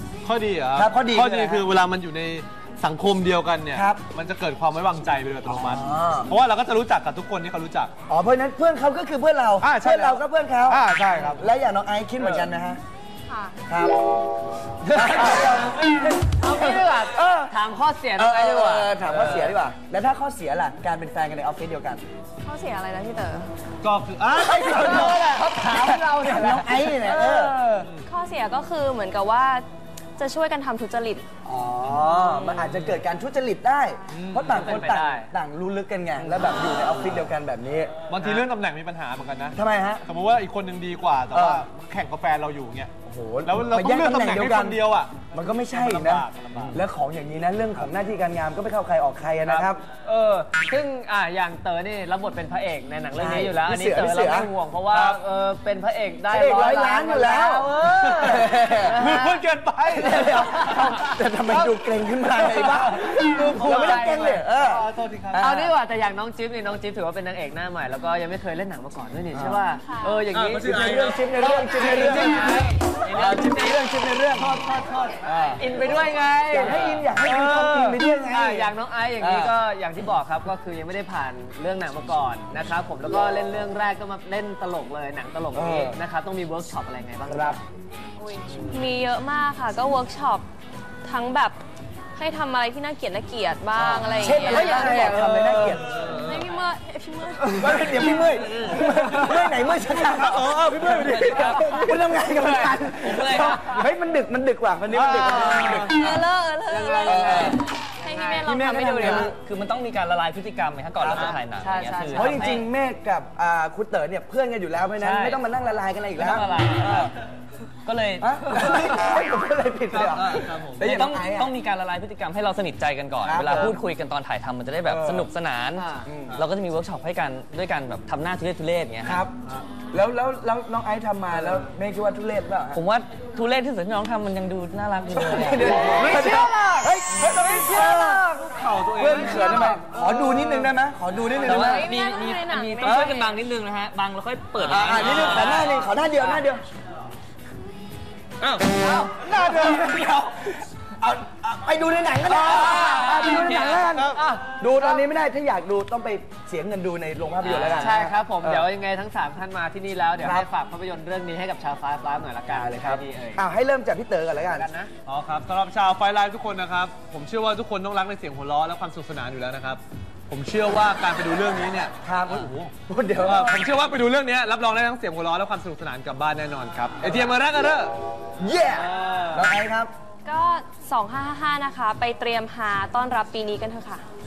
ข้อดีเหรอครับข้อดีข้อดีคืออะไรคือเวลามันอยู่ในสังคมเดียวกันเนี่ย ครับมันจะเกิดความไว้วางใจไปโดยอัตโนมัติ อ๋อ เพราะว่าเราก็จะรู้จักกับทุกคนที่เขารู้จัก อ๋อเพราะฉะนั้นเพื่อนเขาก็คือเพื่อนเรา อ่าใช่เพื่อนเราแล้วก็เพื่อนเขาอ่าใช่ครับ และอย่างน้องไอซ์คิดเหมือนกันนะฮะ ค่ะ ครับ เอางี้ดีกว่าเออ ถามข้อเสียเอน้องอไอ้ดีกว่า เออถามข้อเสียดีกว่า แล้วถ้าข้อเสียล่ะ การเป็นแฟนกันในออฟฟิศเดียวกันข้อเสียอะไรนะพี่เต๋อ ก็คืออะไอ้เราเนี่ยเขาถามเราเนี่ยน้องไอซ์เนี่ยเออ ข้อเสียก็คือเหมือนกับว่า จะช่วยกันทำทุจริต อ๋อ มันอาจจะเกิดการทุจริตได้ เพราะต่างคนต่างต่างรู้ลึกกันไง แล้วแบบอยู่ในออฟฟิศเดียวกันแบบนี้บางทีเรื่องตำแหน่งมีปัญหาเหมือนกันนะ ทำไมฮะ สมมติว่าอีกคนหนึ่งดีกว่า แต่ว่าแข่งกับแฟนเราอยู่เงี้ยโอ้โหแล้วเราต้องเลือกตำแหน่งให้คนเดียวอะมันก็ไม่ใช่มันลำนะบากมันลำบากแล้วของอย่างนี้นะเรื่องของหน้าที่การงานก็ไม่เข้าใครออกใครอะนะครับ เออ ซึ่งอ่าอย่างเต๋อนี่รับบทเป็นพระเอกในหนังเรื่องนี้อยู่แล้วใช่อันนี้พี่เต๋อเสือเราไม่ห่วงเพราะว่าครับเออเป็นพระเอกได้พระเอกร้อยล้านอยู่แล้วเออมือเพื่อนเกินไปแต่ทำไมดูเกรงขึ้นมาไอ้บ้าดูผูไม่ได้เกรงเลยเออขอโทษทีครับเอาดีกว่าแต่อย่างน้องจิ๊บนี่น้องจิ๊บถือว่าเป็นนางเอกหน้าใหม่แล้วก็ยังไม่เคยเล่นหนังมาก่อนด้วยนี่ใช่ป่ะค่ะเอออย่างนี้อะมาชื่อในเรื่องชิปในเรื่องชิปในเรื่องเออชิปในเรื่องชิปในเรื่องอินไปด้วยไง อยากให้อินอยากให้มีความอินไปด้วยไงอะอย่างน้องไอซ์อย่างนี้อ่าก็อย่างที่บอกครับก็คือยังไม่ได้ผ่านเรื่องหนังมาก่อนนะครับผมแล้วก็เล่นเรื่องแรกก็มาเล่นตลกเลยหนังตลกนี้นะครับต้องมีเวิร์กช็อปอะไรไงบ้างครับมีเยอะมากค่ะก็เวิร์กช็อปทั้งแบบให้ทำอะไรที่น่าเกลียดน่าเกลียดบ้างอะไรอย่างเช่นเงี้ยอะไรยังไงอะทำอะไรน่าเกลียด ให้พี่เมื่อให้พี่เมื่อว่าเดี๋ยวพี่เมื่อยเมื่อยไหนเมื่อยชัดๆเออเออพี่เมื่อยไปดิคุณทำงานกับมันกันผมเมื่อยครับเฮ้ยมันดึกมันดึกว่ะวันนี้มันดึกมันดึกเออเลอะเออเลอะเออเลอะให้พี่เมย์ลองทำให้ดูเดี๋ยวคือคือมันต้องมีการละลายพฤติกรรมไหมฮะก่อนเราจะถ่ายหนังอย่างเงี้ยคือเพราะจริงๆเมฆกับอ่าคุณเต๋อเนี่ยเพื่อนกันอยู่แล้วเพราะฉะนั้นใช่ไม่ต้องมานั่งละลายกันอะไรอีกไม่แล้วต้องละลายนะครับก็เลยฮะผมก็เลยผิดเลยเหรอ ครับผมแล้วอย่างต้องน้องไอซ์อะต้องมีการละลายพฤติกรรมให้เราสนิทใจกันก่อน ครับเวลาผมพูดคุยกันตอนถ่ายทำมันจะได้แบบเออสนุกสนานเราก็จะมีเวิร์กช็อปให้กันด้วยกันแบบทำหน้าทุเรศทุเรศอย่างเงี้ยครับ แล้วแล้วแล้วน้องไอซ์ทำมาแล้วเมฆคิดว่าทุเรศเปล่าฮะ ผมว่าทุเรศที่สุดที่น้องทำมันยังดูน่ารักอยู่เลยอะ ไม่เชื่อหรอกเฮ้ยเฮ้ยเราไม่เชื่อหรอกเข่าตัวเองเพื่อนเขินทำไมขอดูนิดนึงได้ไหมขอดูนิดนึงแต่ได้ไหมว่ามีมีมีต้องช่วยกันบางนิดนึงนะฮะบางแล้วค่อยเปิดอ่าอ่านิดนึงขอหน้าหนึงขอหน้าเดียวหน้าเดียว อ้าวหน้าเดียวเดียวเอาเอาไปดูในหนังก็ได้อะไปดูในหนังแล้วกันอะดูตอนนี้ไม่ได้ถ้าอยากดูต้องไปเสียเงินดูในโรงภาพยนตร์แล้วกัน ใช่ครับผมออเดี๋ยวยังไงทั้ง 3 ท่านมาที่นี่แล้ว เดี๋ยวครับให้ฝากภาพยนตร์เรื่องนี้ให้กับชาวฟ้าฟ้าหน่อยละกันได้เลยครับดีเอ่ยอ้าวให้เริ่มจากพี่เต๋อก่อนแล้วกันกันนะ อ๋อครับสำหรับชาวไฟไลฟ์ทุกคนนะครับ ผมเชื่อว่าทุกคนต้องรักในเสียงหัวเราะและความสนุกสนานอยู่แล้วนะครับ ผมเชื่อว่าการไปดูเรื่องนี้เนี่ยครับโอ้โหพูดเดี๋ยวเออผมเชื่อว่าไปดูเรื่องนี้รับรองได้ทั้งเสียงหัวเราะและความสนุกสนานกลับบ้านแน่นอนครับ เอทีเอ็มมาแรกกันเด้อเย้แล้วไอ้ครับ ก็ 2555 นะคะ ไปเตรียมหาต้อนรับปีนี้กันเถอะค่ะ